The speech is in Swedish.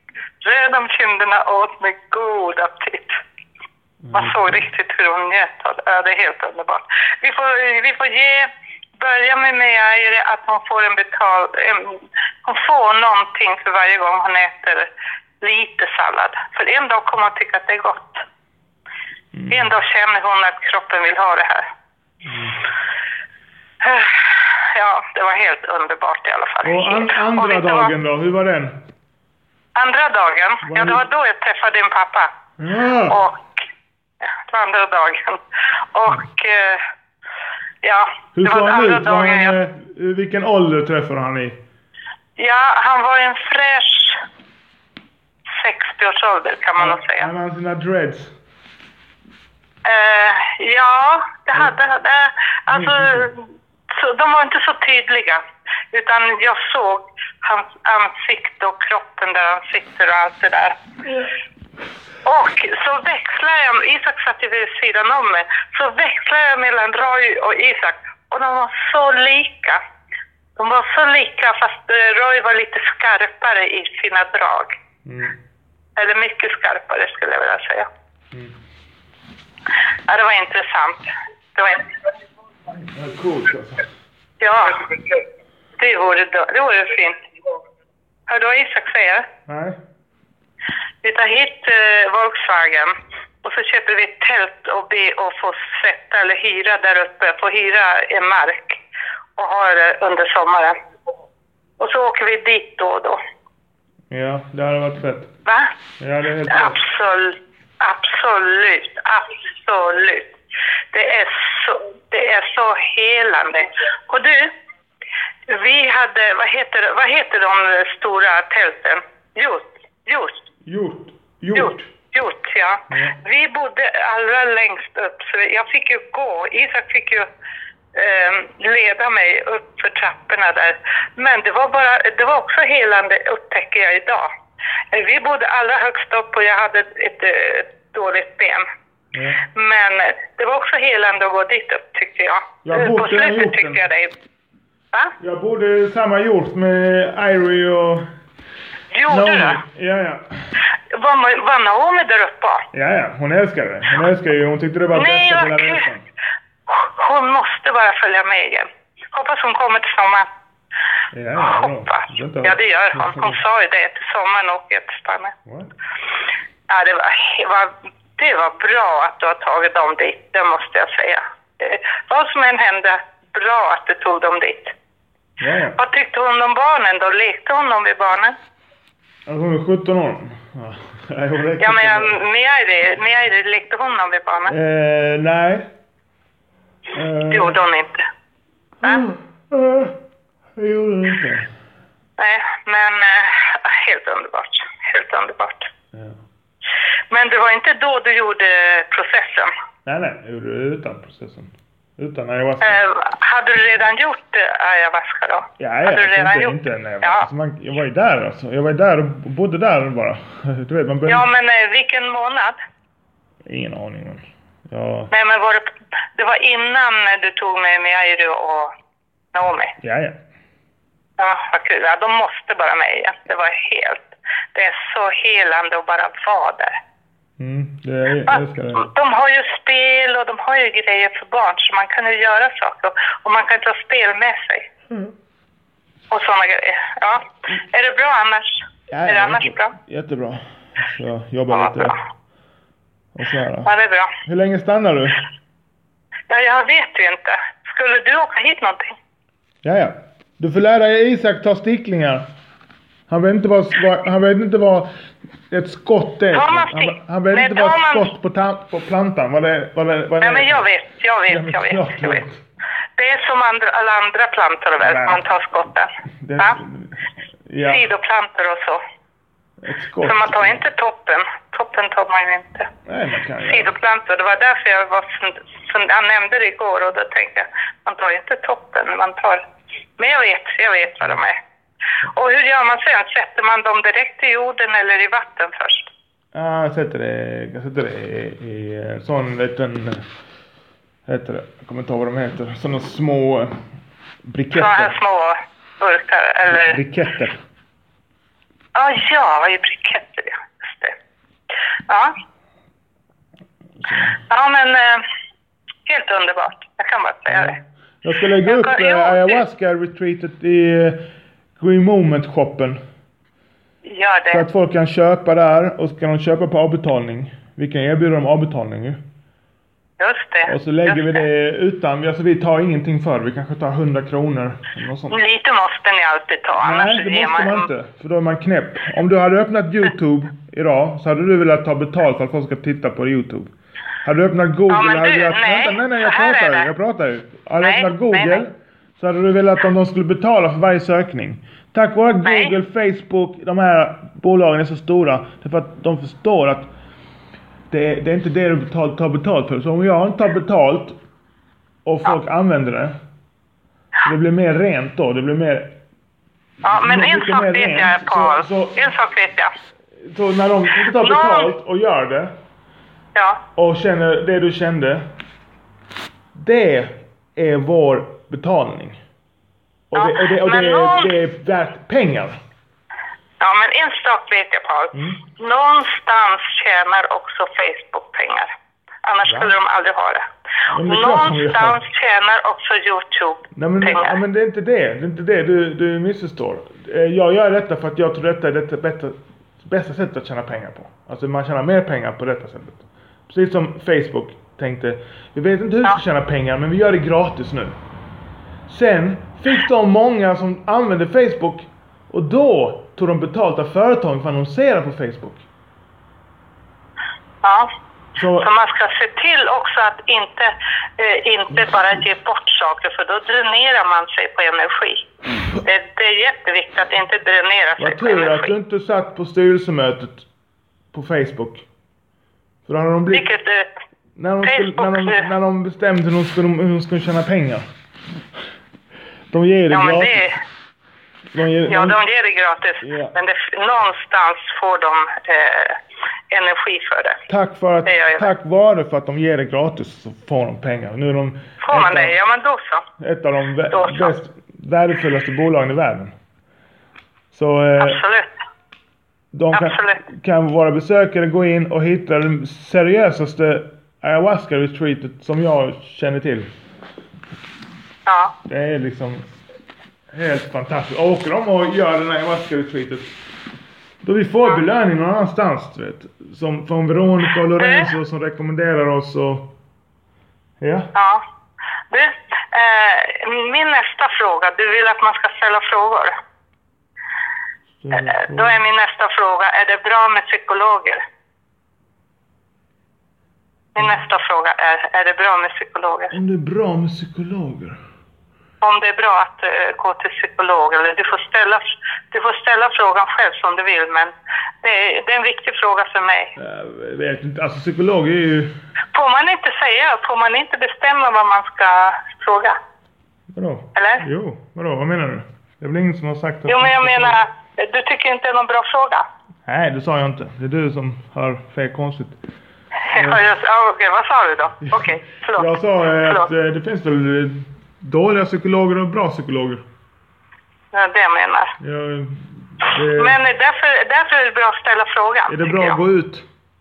röd om kinderna och åt med god aptit. Mm. Man såg riktigt hur hon njöt av det. Ja, det är helt underbart. Vi får, vi får ge, börja med Mejaire att hon får en betal... En, hon får någonting för varje gång hon äter lite sallad. För en dag kommer hon tycka att det är gott. Mm. En dag känner hon att kroppen vill ha det här. Eh, Ja, det var helt underbart i alla fall. Och an- Och andra vet du vad? dagen då, hur var den? Andra dagen? Vad Ja, det var då jag träffade din pappa. Ja, Och ja, det var andra dagen. Och eh, ja, hur det var såg han andra ut? Var dagen. han, jag, eh, vilken ålder träffade han i? ja, han var en fräsch 60-årsålder kan man nog säga. Han hade sina dreads. Eh, ja, det hade... eh, alltså, så, de var inte så tydliga. Utan jag såg hans ansikte och kroppen där han sitter och allt det där. Och så växlar jag, Isak satt ju vid sidan om mig, så växlar jag mellan Roy och Isak och de var så lika. De var så lika fast eh, Roy var lite skarpare i sina drag. Mm. Eller mycket skarpare skulle jag vilja säga. Mm. Ja, det var intressant. Det var intressant. Ja, coolt alltså. Ja, det vore, då- det vore fint. Hör du vad Isak säger? Nej. Vi tar hit eh, Volkswagen och så köper vi ett tält och ber att få sätta eller hyra där uppe, få hyra en mark och ha det under sommaren. Och så åker vi dit då och då. Ja, det hade varit fett. Va? Ja, det är helt rätt. Absolut, absolut, absolut. Det är så, det är så helande. Och du, vi hade, vad heter, vad heter de stora tälten? Just, just. Gjort. Gjort. Gjort. Gjort, ja. Ja. Vi bodde allra längst upp, så jag fick ju gå. Isak fick ju eh, leda mig upp för trapporna där. Men det var, bara, det var också helande, upptäcker jag idag. Eh, Vi bodde allra högst upp och jag hade ett eh, dåligt ben. Ja. Men eh, det var också helande att gå dit upp, tyckte jag. Jag Eh, På borde ha gjort slutet den. tyckte jag det. Va? Jag bodde i samma jord med Irie och Gjorde du? Ja, ja. Var, Ma- var Naomi där uppe? Ja, ja. Hon älskade det. Hon älskade ju. Hon tyckte det var Nej, bästa på hela vad kul! resan. Hon måste bara följa med igen. Hoppas hon kommer till sommaren. Ja, ja. bra. Hoppas. Det är inte- Ja, det gör hon. Hon sa ju det. Till sommaren åker jag till Spanien. What? Ja, det var, det var, det var bra att du har tagit dem dit, det måste jag säga. Eh, Vad som än hände, bra att du tog dem dit. Ja, ja. Vad tyckte hon om barnen då? Lekte hon dem med barnen? Alltså, hon är 17 år. Ja, Nej, hon räcker Ja, men jag, inte. Meiri, Meiri, lekte hon dem med barnen? Eh, nej. Eh, Det gjorde hon inte. eh, eh, Det gjorde hon inte. Nej, men eh, helt underbart. Helt underbart. Ja. Men det var inte då du gjorde processen? Nej, nej. Jag gjorde det utan processen. Utan ayahuasca. Eh, hade du redan gjort eh, ayahuasca då? Ja, ja, hade du redan inte, gjort? inte när jag var, ja. alltså man, jag var ju där alltså. Jag var ju där och bodde där bara. Du vet, man behöver... ja, men eh, vilken månad? Ingen aning om. Ja, Nej, men var det, det var innan eh, du tog med Miairu och Naomi? ja, ja. Ja, vad kul. Ja, de måste bara med igen. Det var helt... Det är så helande att bara vara där. Mm, det, jag älskar det. De har ju spel och de har ju grejer för barn, så man kan ju göra saker. Och man kan ta spel med sig Mm. och sådana grejer. Ja. Är det bra annars? Ja, är det ja, annars jätte- bra? Jättebra. Så jag Ja, jobbar lite bra. och så här. Ja, det är bra. Hur länge stannar du? Ja, jag vet ju inte. Skulle du åka hit någonting? Ja, ja. Du får lära dig Isak ta sticklingar. Han vet inte vad, vad, han vet inte vad ett skott är. Tar man Han, stick- han vet Nej, inte vad tar man- skott på, tam, på plantan, vad det, vad det, vad det Nej, men är. jag vet, jag Ja, vet, men jag klart vet. du Jag vet. vet. Det är som andra, alla andra plantor väl, Nej. man tar skotten. Det, Va? ja, Sidoplantor och så. ett skott. Så man tar inte toppen. Toppen tar man ju inte. Nej, man kan ju. Sidoplantor, det var därför jag var fund, fund, han nämnde det igår och då tänkte jag, man tar ju inte toppen, man tar... Men jag vet, jag vet vad de är. Och hur gör man sen? Sätter man dem direkt i jorden eller i vatten först? Ja, jag sätter det, jag sätter det i, i en sån liten... eh, Heter det? Jag kommer inte ihåg vad de heter. Såna små eh, Sådana här briketter. små burkar eller... Briketter. Ja, ja, vad är briketter? ja. Just det. Ja. Ja, men eh, helt underbart. Jag kan bara säga det. Jag ska lägga Jag upp kan- eh, ja, det- ayahuasca-retreatet i eh, Green Moment-shoppen. Gör Så att det. folk kan köpa där och så kan de köpa på avbetalning. Vi kan erbjuda dem avbetalning ju. Just det. Och så lägger Just vi det utan, alltså vi tar ingenting för det. Vi kanske tar 100 kronor eller något sånt. Lite måste ni alltid ta, annars Nej, det ger måste alltså, man... man inte. För då är man knäpp. Om du hade öppnat YouTube idag så hade du velat ta betalt för att folk ska titta på YouTube. Hade du öppnat Google Ja, men hade du, du velat... nej. Vänta, nej, nej, jag Så här pratar är ju. det. Jag pratar ju. Hade du Nej, öppnat nej, Google nej. så hade du velat om de skulle betala för varje sökning. Tack vare att Nej. Google, Facebook, de här bolagen är så stora. Det är för att de förstår att det är, det är inte det du betal, tar betalt för. Så om jag inte tar betalt och folk använder det. Det blir mer rent då. Det blir mer Ja, men Lite en sak mer vet jag, rent, Paul. så- så- En sak vet jag. Så när de inte tar betalt och gör det Ja, och känner det du kände. Det är vår betalning. Och det, och det, och det, men någon- är, det är värt pengar. ja men en sak vet jag, Paul. Mm. Någonstans tjänar också Facebook pengar. Annars Va? skulle de aldrig ha det. men det är klart de gör. Någonstans tjänar också Youtube Nej men, pengar. ja, men det är inte det. Det är inte det du, du missförstår. Eh, Jag gör detta för att jag tror detta är det bästa, bästa sättet att tjäna pengar på. Alltså man tjänar mer pengar på detta sättet. Precis som Facebook tänkte. Vi vet inte hur vi ska Ja. tjäna pengar men vi gör det gratis nu. Sen fick de många som använde Facebook och då tog de betalt av företagen för att annonsera på Facebook. Ja. Så, Så man ska se till också att inte, eh, Mm. inte bara ge bort saker för då dränerar man sig på energi. Det, det är jätteviktigt att inte dränera sig Mm. jag på tror att energi. du inte satt på styrelsemötet på Facebook. För då hade de blivit Vilket, eh, När de, skulle, när, de, Facebook, eh. när de bestämde hur de skulle, hur de skulle tjäna pengar. De ger dig Ja, men gratis. det, De ger, ja, de ger det gratis. Ja. Men det, någonstans får de eh, energi för det. Tack, för att, Det gör jag. tack vare för att de ger det gratis så får de pengar. Nu är de Får man ett, av, det, ja men då så. ett av de vä- Då så. bäst, värdefullaste bolagen i världen. Så eh, Absolut. de kan, absolut. kan våra besökare gå in och hitta det seriösaste ayahuasca retreatet som jag känner till. Ja. Det är liksom helt fantastiskt. Och Åker de och gör den här ayahuasca-retreatet då vi får belöning någon annanstans, du vet. Som från Veronica och Lorenzo som rekommenderar oss och... Ja. Ja. Du, eh, min nästa fråga. Du vill att man ska ställa frågor. Mm, Eh, då är min nästa fråga, är det bra med psykologer? Min nästa fråga är, är det bra med psykologer? Om det är bra med psykologer? Om det är bra att eh, gå till psykolog eller du får, ställa, du får ställa frågan själv som du vill men det är, det är en viktig fråga för mig. Jag vet inte. Alltså psykologer är ju... Får man inte säga, får man inte bestämma vad man ska fråga? Vadå? Eller? Jo, vadå? Vad menar du? Det är väl ingen som har sagt att... Jo men jag menar, du tycker inte det är någon bra fråga? Nej, det sa jag inte. Det är du som hör fel konstigt. Ja, jag, ja, okej, vad sa du då? Okej, förlåt. Mm. Jag sa eh, förlåt. att eh, det finns väl eh, dåliga psykologer och bra psykologer. Det är det jag menar. Jag, det, Men eh, därför, därför är det bra att ställa frågan. är det tycker bra jag. att gå ut?